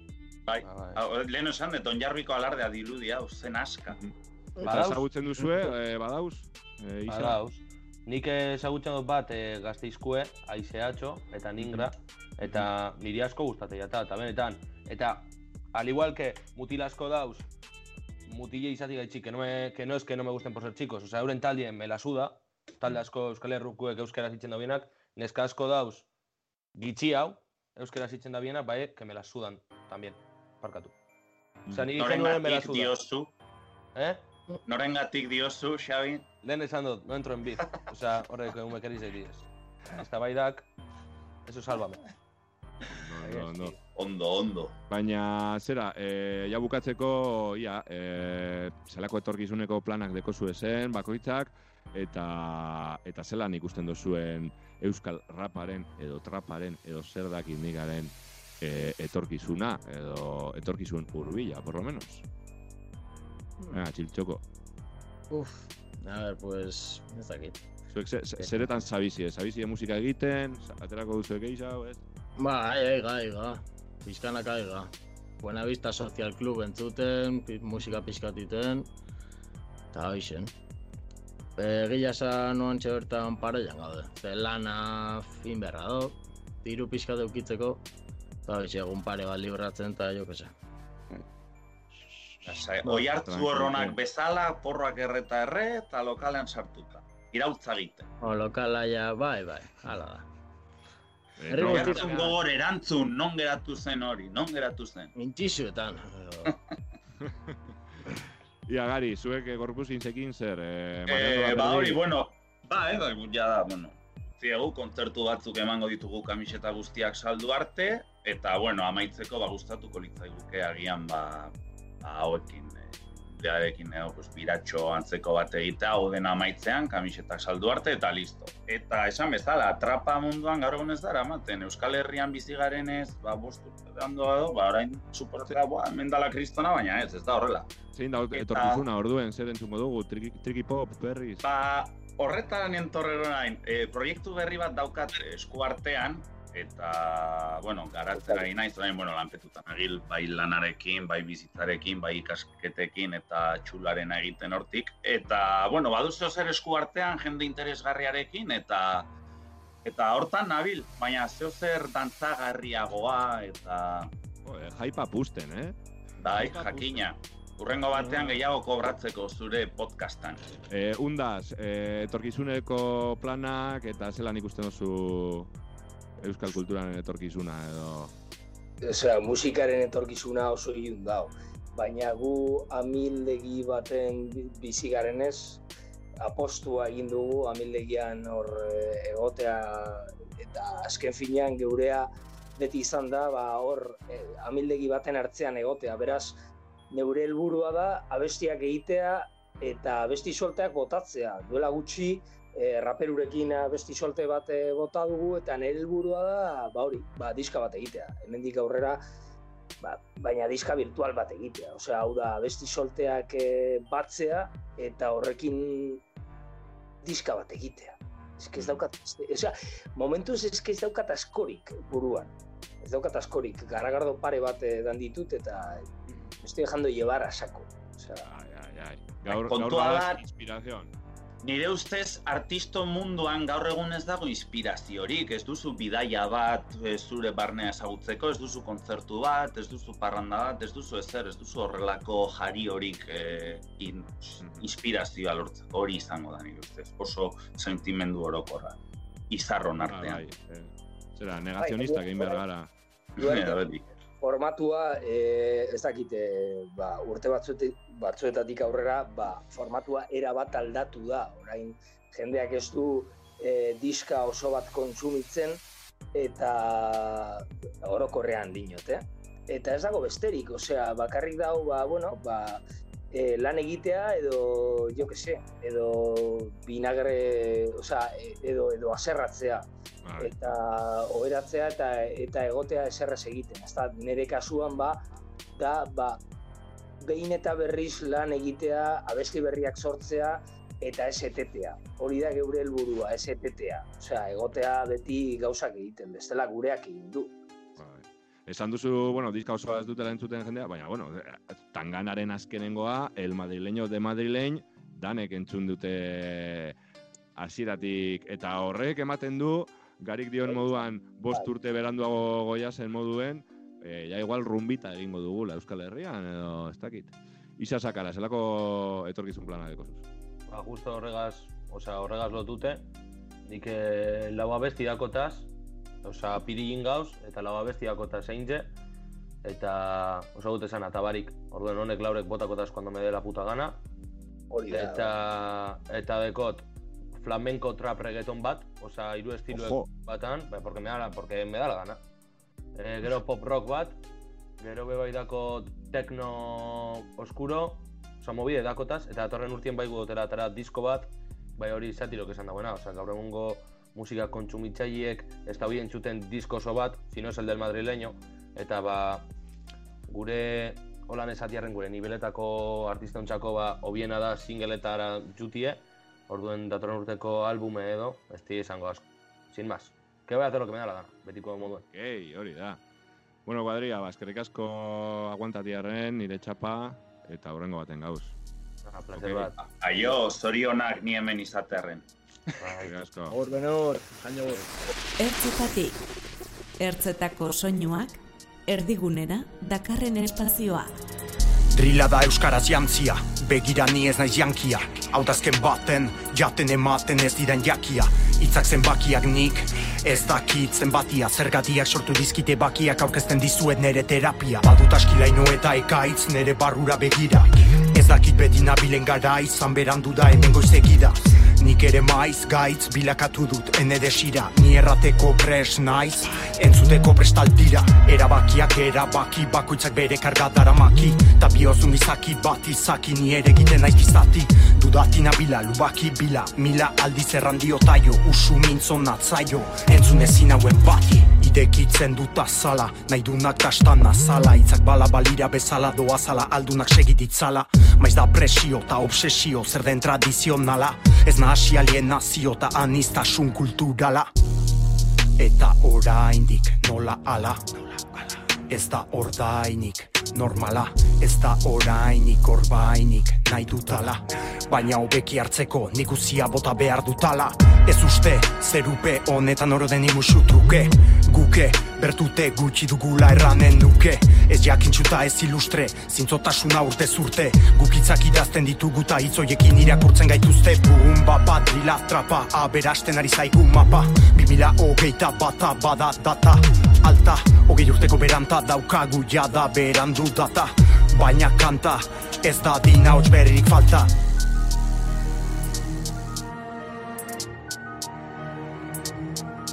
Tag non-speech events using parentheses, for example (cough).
Bai, hau, lehen esan dut, onjarbiko alardea dirudi hau, zen aska. Eta Badauz. ezagutzen duzue, eh, badauz? Eh, Isa? Badauz. Nik ezagutzen dut bat e, gazteizkue, aizeatxo, eta ningra, eta niri asko gustate jata, eta benetan. Eta, al igual que mutil asko dauz, mutile izati gaitxik, que no, me, que no es que no me gusten por ser chicos, osea, euren taldien me la suda, talde asko euskal herrukuek euskara zitzen da bienak, neska asko dauz, gitxi hau, euskara zitzen da bienak, bai, que me la sudan, también, parkatu. Osea, niri genuen me la suda. diozu, Eh? norengatik diozu, Xabi? Lehen esan dut, no entro en beef. Osea, horrek egun mekeriz egiz. Ez da baidak, eso sálvame. Ondo, ondo. Ondo, ondo. Baina, zera, e, ja bukatzeko, ia, e, zelako etorkizuneko planak deko zen, bakoitzak, eta eta zelan ikusten dozuen euskal raparen, edo traparen, edo zer dakit nigaren e, etorkizuna, edo etorkizun hurbila, por lo menos. Venga, txiltxoko. Uf, a ver, pues, ez dakit. Zuek ze- ze- zeretan zabizie, zabizie musika egiten, aterako duzu egeixau, ez? Ba, aiga, aiga. Pizkanak aiga. Buenavista Social Club entzuten, musika pizkatiten, eta hoixen. Egia esan noan bertan pareian gaude. Ze lana fin beharra do, diru pizkat eukitzeko, eta hoxe egun pare bat libratzen, eta jo Ba, Oi hartzu tranquilo. horronak bezala, porroak erreta erre, eta lokalean sartuta. Irautza egiten. O, lokala ja, bai, bai, hala da. Hartzun gogor erantzun, non geratu zen hori, non geratu zen. Intxisuetan. (laughs) Ia, Gari, zuek eh, gorpuz intzekin zer, eh, Eh, ba hori, bueno, ba, eh, ja da, bueno. Ziegu, kontzertu batzuk emango ditugu kamiseta guztiak saldu arte, eta, bueno, amaitzeko, ba, gustatuko litzaiguke agian, ba, ba hauekin, eh, jarekin, eh, pues, biratxo antzeko bat egitea, hau dena amaitzean, kamisetak saldu arte, eta listo. Eta esan bezala, trapa munduan gaur egun ez dara, ematen, Euskal Herrian bizi garenez, ba, bost urte berandu bado, ba, orain, suportzea, ba, hemen dala kristona, baina ez, ez da horrela. Zein da etorkizuna orduen, zer entzungo dugu, triki, triki pop, berriz? Ba, horretan entorrero nahin, e, proiektu berri bat daukat esku artean, eta, bueno, garatzen ari naiz, orain, bueno, lanpetutan agil, bai lanarekin, bai bizitzarekin, bai ikasketekin, eta txularen egiten hortik. Eta, bueno, baduzu zer esku artean, jende interesgarriarekin, eta eta hortan nabil, baina zeo zer dantzagarriagoa, eta... Joder, jaipa pusten, eh? Bai, jakina. Urrengo batean gehiago kobratzeko zure podcastan. Eh, undaz, eh, etorkizuneko planak eta zelan ikusten duzu euskal kulturan etorkizuna edo... Osea, musikaren etorkizuna oso ilun dau. Baina gu amildegi baten bi- bizi garenez, apostua egin dugu amildegian hor eh, egotea eta azken finean geurea beti izan da ba hor eh, amildegi baten hartzean egotea. Beraz, neure helburua da abestiak egitea eta abesti solteak botatzea. Duela gutxi e, raperurekin abesti solte bat eh, bota dugu eta nire helburua da ba hori, ba diska bat egitea. Hemendik aurrera ba, baina diska virtual bat egitea. Osea, hau da abesti solteak eh, batzea eta horrekin diska bat egitea. Que ez daukat, osea, momentuz que ez daukat askorik buruan. Ez daukat askorik, garagardo pare bat eh, dan ditut eta estoy dejando llevar a saco. Osea, ai, ai, ai. Gaur, gaur da- inspirazion. Nire ustez, artisto munduan gaur egun ez dago inspiraziorik, ez duzu bidaia bat eh, zure barnea ezagutzeko, ez duzu kontzertu bat, ez duzu parranda bat, ez duzu ezer, ez duzu horrelako jari horik eh, in, inspirazioa lortzeko, hori izango da nire ustez, oso sentimendu orokorra, izarron artean. Bai, eh, zera, negazionistak egin behar gara. (laughs) Formatua eh, ez dakite ba, urte batzuetik, batzuetatik aurrera ba, formatua era bat aldatu da. Orain jendeak ez du eh, diska oso bat kontsumitzen eta orokorrean dinot, eh? Eta ez dago besterik, osea, bakarrik dago, ba, bueno, ba, e, lan egitea edo, jo que se, edo vinagre, osea, e- edo, edo aserratzea eta oheratzea eta eta egotea eserrez egiten. Ezta nire kasuan ba da ba behin eta berriz lan egitea, abesti berriak sortzea eta ez etetea. Hori da geure helburua, ez etetea. Osea, egotea beti gauzak egiten, bestela gureak egin du. Esan duzu, bueno, diska osoa ez dutela entzuten jendea, baina, bueno, tanganaren azkenengoa, el madrileño de madrileñ, danek entzun dute hasieratik eta horrek ematen du, garik dion moduan bost urte beranduago goia zen moduen, e, ja igual rumbita egingo dugula Euskal Herrian, edo ez dakit. Isa sakara, zelako etorkizun plana deko zuz. Ba, justo horregaz, osea, horregaz lotute, nik eh, lau abesti dakotaz, osea, pirilin gauz, eta lau abesti dakotaz zeintze, eta oso gut esan, atabarik, orduen honek laurek botakotaz cuando me dé la puta gana, Hori da. eta, eta dekot, flamenco trap reggaeton bat, osea, hiru estiloek Ojo. batan, ba, porque me da, porque me da la gana. E, gero pop rock bat, gero bebai dako techno oscuro, osea, mobide dakotaz, eta datorren urtien bai gudotera atara disko bat, bai hori satirok esan dagoena, osea, gaur egungo musika kontsumitzaileek ez da bien entzuten disko oso bat, si no es el del madrileño, eta ba, gure holan esatiarren gure nibeletako artistontzako ba, hobiena da singletara jutie, orduen datorren urteko albume edo, ez di izango asko. Sin más. Que voy a hacer lo que me da la gana, betiko moduen. Ei, hori da. Bueno, kuadria, ba, eskerrik asko aguantatiarren, nire txapa, eta horrengo baten gauz. Ah, placer bat. Aio, zorionak ni hemen izatearren. Eskerrik asko. Hor, benor, jaino hor. Ertzetatik. Ertzetako soinuak, erdigunera, dakarren espazioa. Drila da euskaraz jantzia, begira ni ez naiz jankia Hautazken baten, jaten ematen ez diren jakia Itzak zenbakiak nik, ez dakit zenbatia Zergatiak sortu dizkite bakiak aurkezten dizuet nere terapia Badut askilaino eta ekaitz nere barrura begira Ez dakit beti nabilen gara izan berandu da hemen goizegida Nik ere maiz gaitz bilakatu dut ene desira. Ni errateko pres naiz, entzuteko prestaldira Erabakiak erabaki, bakoitzak bere karga daramaki. Ta biozun izaki bat izaki ni ere egiten naiz bizati Dudati nabila, lubaki bila, mila aldiz errandio taio. Usu mintzon atzaio, entzun ezin hauen bati Idekitzen dut azala, nahi dunak kastan azala. Itzak bala balira bezala doazala, aldunak segiditzala Maiz da presio eta obsesio, zer den tradizionala. Ez nahasi alienazio eta anistasun kulturala. Eta oraindik nola ala? Ez da ordainik normala Ez da orainik orbainik nahi dutala. Baina hobeki hartzeko nik uzia bota behar dutala. Ez uste zerupe honetan oro den imusu truke. Guke bertute gutxi dugula erranen nuke. Ez jakintxuta ez ilustre, zintzotasuna urte zurte. Gukitzak idazten ditugu ta hitzoiekin irakurtzen gaituzte. Bum, bapa, drila, trapa, aberasten ari zaigu mapa. Bimila hogeita bata bada data Alta, hogei urteko beranta daukagu jada berandu data Baina kanta, ez da dina hots falta